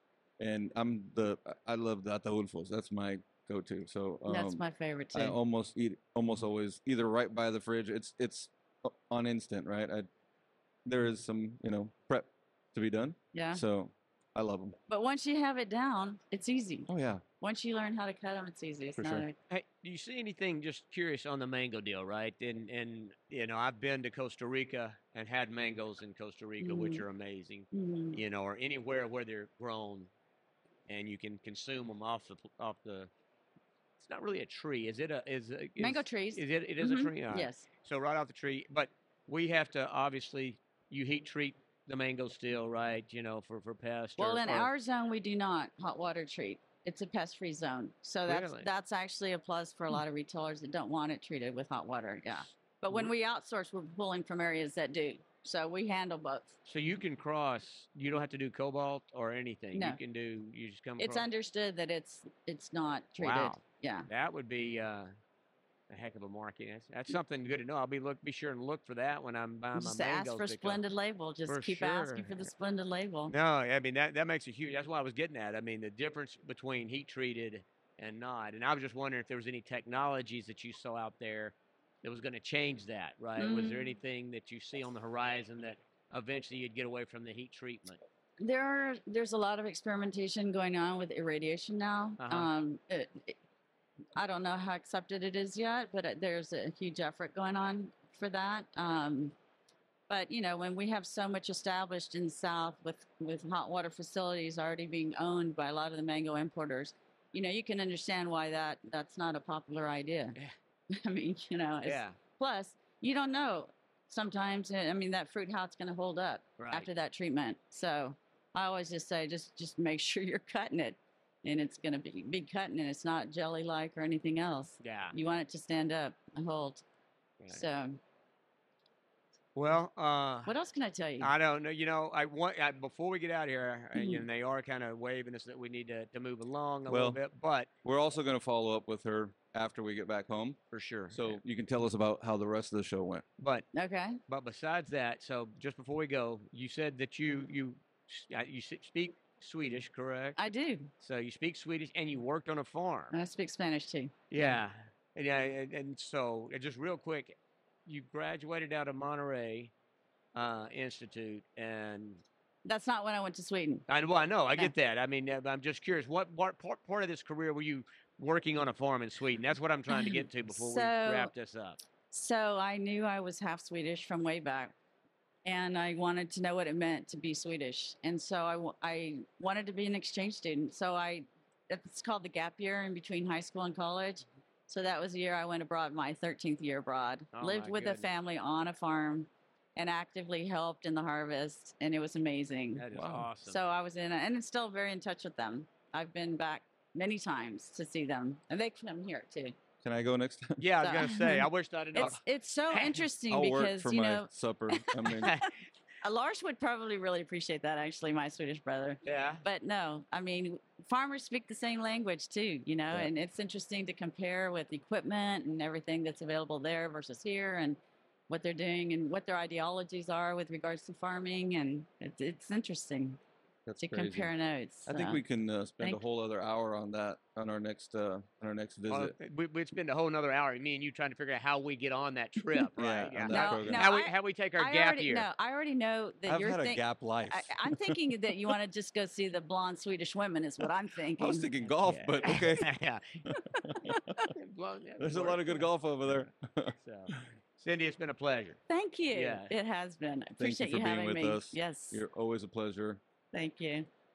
And I'm the I- I love the ataulfos. That's my go-to. So um, That's my favorite too. I almost eat almost always either right by the fridge. It's it's o- on instant, right? I there is some you know prep to be done. yeah. So I love them. But once you have it down, it's easy. Oh yeah, Once you learn how to cut them, it's easy. It's For not sure. a, Hey, do you see anything just curious on the mango deal, right? And and you know, I've been to Costa Rica and had mangoes in Costa Rica, which Mhm. are amazing. Mhm. You know, or anywhere where they're grown, and you can consume them off the pl- off the. It's not really a tree, is it? A is, a, is mango trees. Is it? It is a Mhm. tree. All right. Yes. So right off the tree, but we have to obviously you heat treat the mango still, right? You know, for for pests. Well, or- in or- our zone, we do not hot water treat. It's a pest-free zone, so that's Really? Hmm. that's actually a plus for a lot of retailers that don't want it treated with hot water. Yeah, but when we outsource, we're pulling from areas that do, so we handle both. So you can cross. You don't have to do cobalt or anything. You No. can do. You just come. It's across. understood that it's it's not treated. Wow. Yeah. That would be uh, a heck of a market. That's, that's something good to know. I'll be look be sure and look for that when I'm buying Just my ask mangoes. for because- splendid label. Just For keep asking sure. for the splendid label. No, I mean that that makes a huge. That's what I was getting at. I mean the difference between heat treated and not. And I was just wondering if there was any technologies that you saw out there that was going to change that. Right? Was there Mm. anything that you see on the horizon that eventually you'd get away from the heat treatment? there are there's a lot of experimentation going on with irradiation now Uh-huh. um it, it- i don't know how accepted it is yet but it- there's a huge effort going on for that um but you know when we have so much established in the south with with hot water facilities already being owned by a lot of the mango importers you know you can understand why that that's not a popular idea i mean you know it's, yeah. plus you don't know sometimes i mean that fruit how it's going to hold up Right. after that treatment. So I always just say, just just make sure you're cutting it, and it's going to be be cutting, and it's not jelly like or anything else. yeah. You want it to stand up and hold. right. So well, uh, what else can I tell you? I don't know. You know, I want I, before we get out here, uh, you Mhm. know, they are kind of waving us that we need to, to move along a little Well, bit, but we're also going to follow up with her after we get back home, for sure. so you can tell us about how the rest of the show went. but okay. but besides that, so just before we go, you said that you you s- uh, you s- speak Swedish, correct? I Uh, do. so you speak Swedish, and you worked on a farm. And I speak Spanish too. yeah, and, yeah, and, and so uh, just real quick, you graduated out of Monterey uh, Institute, and That's not when I went to Sweden. I well, I know, I Yeah. get that. I mean, uh, but I'm just curious, what part, part part of this career were you working on a farm in Sweden? That's what I'm trying to get to before we So- wrap this up. So I knew I was half Swedish from way back, and I wanted to know what it meant to be Swedish. And so I, wa- I wanted to be an exchange student. So I, it's called the gap year in between high school and college. So that was the year I went abroad, my 13th year abroad. Oh, Lived my with goodness. a family on a farm and actively helped in the harvest, and it was amazing. That is Wow. awesome. So I was in, a, and I'm still very in touch with them. I've been back many times to see them, and they come here too. Can I go next time? yeah, I was so- gonna say, I wish I'd known. It's it's so interesting I'll work because for you my know supper. I mean, Uh, Lars would probably really appreciate that, actually, my Swedish brother. yeah. But no, I mean, farmers speak the same language too, you know, Yeah. and it's interesting to compare with equipment and everything that's available there versus here and what they're doing and what their ideologies are with regards to farming. And it's, it's interesting that's to crazy. compare notes. I think so. we can uh, spend a thank- whole other hour on that on our next uh, on our next visit. Well, eh, we, we'd spend a whole another hour, me and you, trying to figure out how we get on that trip, right? Yeah, on that No, program. no, how we I- how we take our I gap already, year. No, I already know that I've you're had a thinking. gap life. I, I'm thinking that you want to just go see the blonde Swedish women, is what I'm thinking. I was thinking golf, but okay. yeah. Well, yeah, There's a work, lot of good yeah. golf over there. So, Cindy, it's been a pleasure. Thank you. Yeah. It has been. I Thank you appreciate for you, being having with me. us. Yes. You're always a pleasure. Thank you.